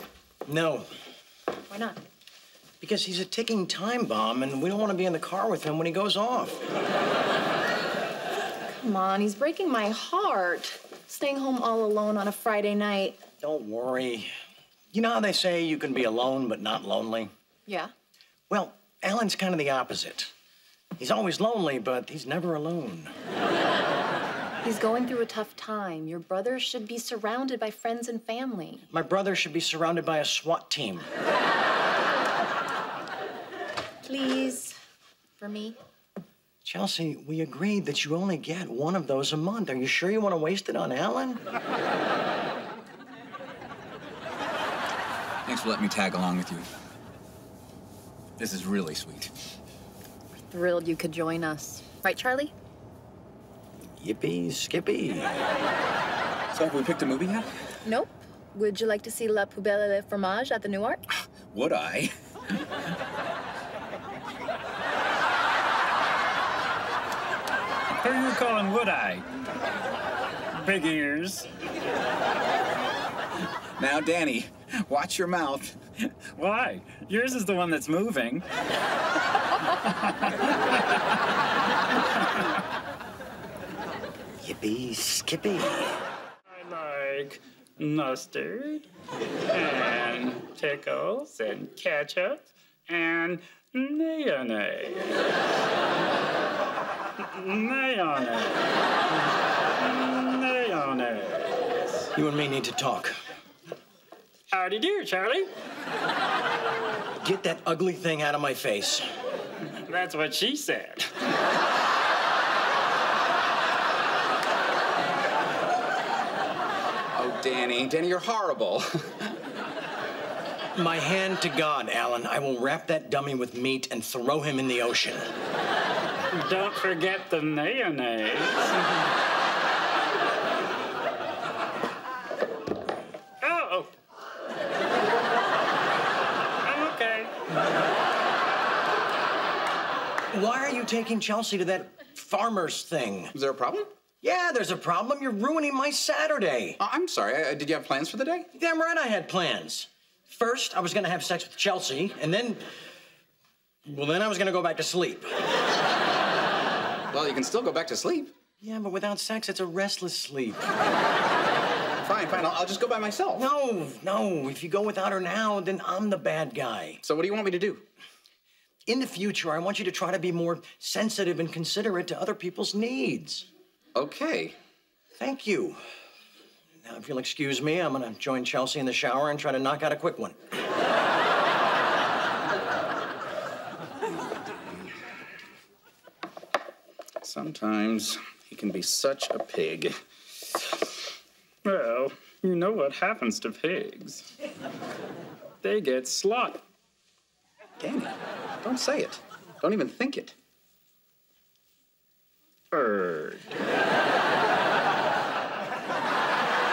No, Why not? because he's a ticking time bomb, and we don't want to be in the car with him when he goes off. Come on, he's breaking my heart. Staying home all alone on a Friday night. Don't worry. You know how they say you can be alone but not lonely? Yeah. Well, Alan's kind of the opposite. He's always lonely, but he's never alone. He's going through a tough time. Your brother should be surrounded by friends and family. My brother should be surrounded by a SWAT team. Please, for me. Chelsea, we agreed that you only get one of those a month. Are you sure you want to waste it on Alan? Thanks for letting me tag along with you. This is really sweet. Thrilled you could join us. Right, Charlie? Yippee, Skippy. So have we picked a movie yet? Nope. Would you like to see La Poubelle et le Fromage at the Nuart? Would I? Who are you calling Would I? Big ears. Now, Danny, watch your mouth. Why? Yours is the one that's moving. Yippee, Skippy. I like mustard and pickles and ketchup and mayonnaise. mayonnaise. Mayonnaise. You and me need to talk. Howdy do, Charlie. Get that ugly thing out of my face. That's what she said. Danny, Danny, you're horrible. My hand to God, Alan. I will wrap that dummy with meat and throw him in the ocean. Don't forget the mayonnaise. oh. I'm okay. Why are you taking Chelsea to that farmer's thing? Is there a problem? Yeah, there's a problem. You're ruining my Saturday. Oh, I'm sorry. Uh, did you have plans for the day? Damn right I had plans. First, I was gonna have sex with Chelsea, and then. Well, then I was gonna go back to sleep. Well, you can still go back to sleep. Yeah, but without sex, it's a restless sleep. Fine, fine. I'll, I'll just go by myself. No, no. If you go without her now, then I'm the bad guy. So what do you want me to do? In the future, I want you to try to be more sensitive and considerate to other people's needs. Okay. Thank you. Now, if you'll excuse me, I'm gonna join Chelsea in the shower and try to knock out a quick one. Sometimes he can be such a pig. Well, you know what happens to pigs. They get slaughtered. Danny, don't say it. Don't even think it.